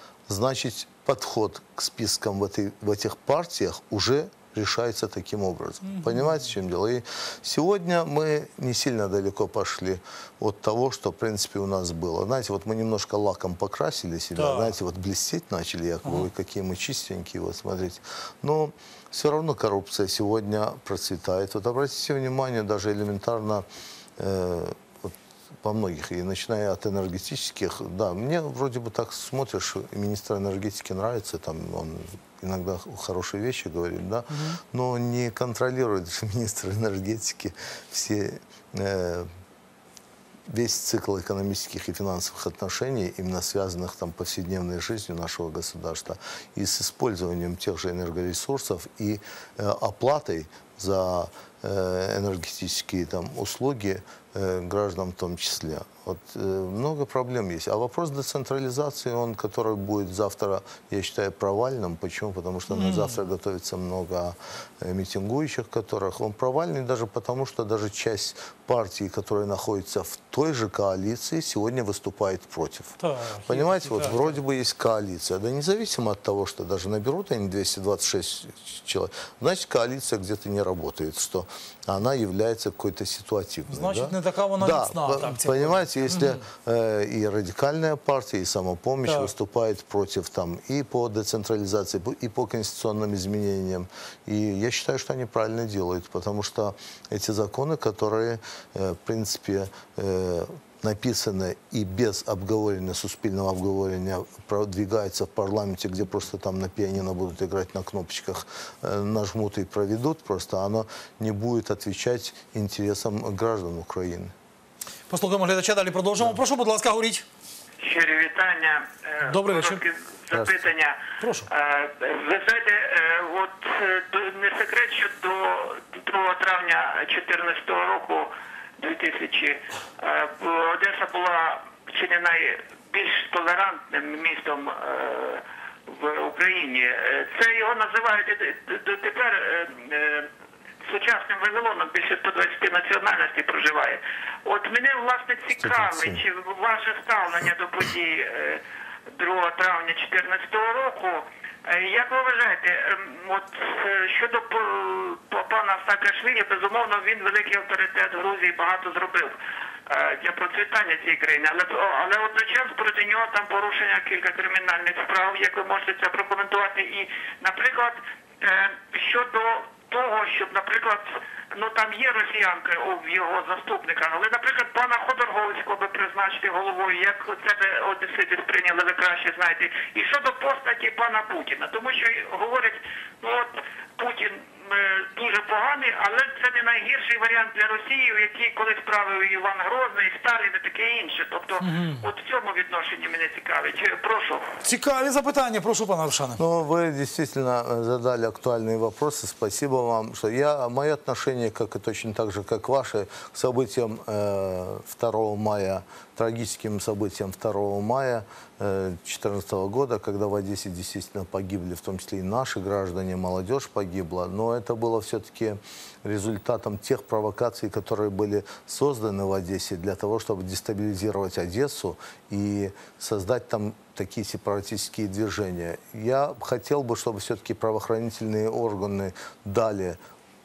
значит, подход к спискам в, этой, в этих партиях уже решается таким образом. Понимаете, в чем дело? И сегодня мы не сильно далеко пошли от того, что, в принципе, у нас было. Знаете, вот мы немножко лаком покрасили себя, Да. знаете, вот блестеть начали, якобы, ой, какие мы чистенькие, вот смотрите. Но все равно коррупция сегодня процветает. Вот обратите внимание, даже элементарно э, во многих, и начиная от энергетических, да, мне вроде бы так смотришь, министр энергетики нравится, там он иногда хорошие вещи говорит, да, но не контролирует министр энергетики все э, весь цикл экономических и финансовых отношений, именно связанных там повседневной жизнью нашего государства, и с использованием тех же энергоресурсов и э, оплатой за э, энергетические там услуги э, гражданам в том числе. Вот э, много проблем есть. А вопрос децентрализации, он, который будет завтра, я считаю, провальным. Почему? Потому что на завтра готовится много митингующих, которых он провальный даже потому, что даже часть партий, которые находятся в той же коалиции, сегодня выступает против. Так, Понимаете, есть, вот да. вроде бы есть коалиция, да независимо от того, что даже наберут они 226 человек, значит коалиция где-то не работает, что она является какой-то ситуативной. Значит, да? не така вона да, по- так, ця понимаете, если э, и радикальная партия, и самопомощь Так. выступает против там и по децентрализации, и по конституционным изменениям, и Я считаю, что они правильно делают, потому что эти законы, которые, э, в принципе, э, написаны и без обговорения, суспільного обговорения продвигаются в парламенте, где просто там на пианино будут играть на кнопочках, э, нажмут и проведут, просто оно не будет отвечать интересам граждан Украины. Послухаємо глядача, далі продовжимо. Да. Прошу, будь ласка, горіть. Щирі вітання. Е, Добрий вечір. Запитання. Прошу. Е, Ви знаєте, е, от не секрет, що до 2 травня 2014 року 2000 е, б- Одеса була чи не найбільш толерантним містом в Україні. Це його називають е, е, е, сучасним Вавилоном більше 120 національностей проживає. От мене власне цікавить, чи ваше ставлення до подій е, 2 травня 2014 року. Е, Як ви вважаєте, ем, от е, щодо пана Саакашвілі, безумовно, він великий авторитет Грузії багато зробив е, для процвітання цієї країни, але але одночасно проти нього там порушення кілька кримінальних справ, як ви можете це прокоментувати. І, наприклад, е, щодо того, щоб, наприклад, ну там є росіянка у його заступника, але, наприклад, пана Ходорговського би призначити головою, як це би одесити сприйняли, ви краще знаєте. І щодо постаті пана Путіна, тому що говорять, ну от Путін дуже погані, але це не найгірший варіант для Росії, в який колись правив Іван Грозний, Сталін і таке інше. Тобто, от в цьому відношенні мене цікавить. Е, прошу. Цікаві запитання, прошу пана Аршана. Ну, ви дійсно е, задали актуальні питання. Спасибо вам. що я, моє отношение, как и точно так же, як ваше, к событиям е, 2 мая трагическим событиям 2 мая 2014 года, когда в Одессе действительно погибли, в том числе и наши граждане, молодежь погибла. Но это было все-таки результатом тех провокаций, которые были созданы в Одессе для того, чтобы дестабилизировать Одессу и создать там такие сепаратистские движения. Я хотел бы, чтобы все-таки правоохранительные органы дали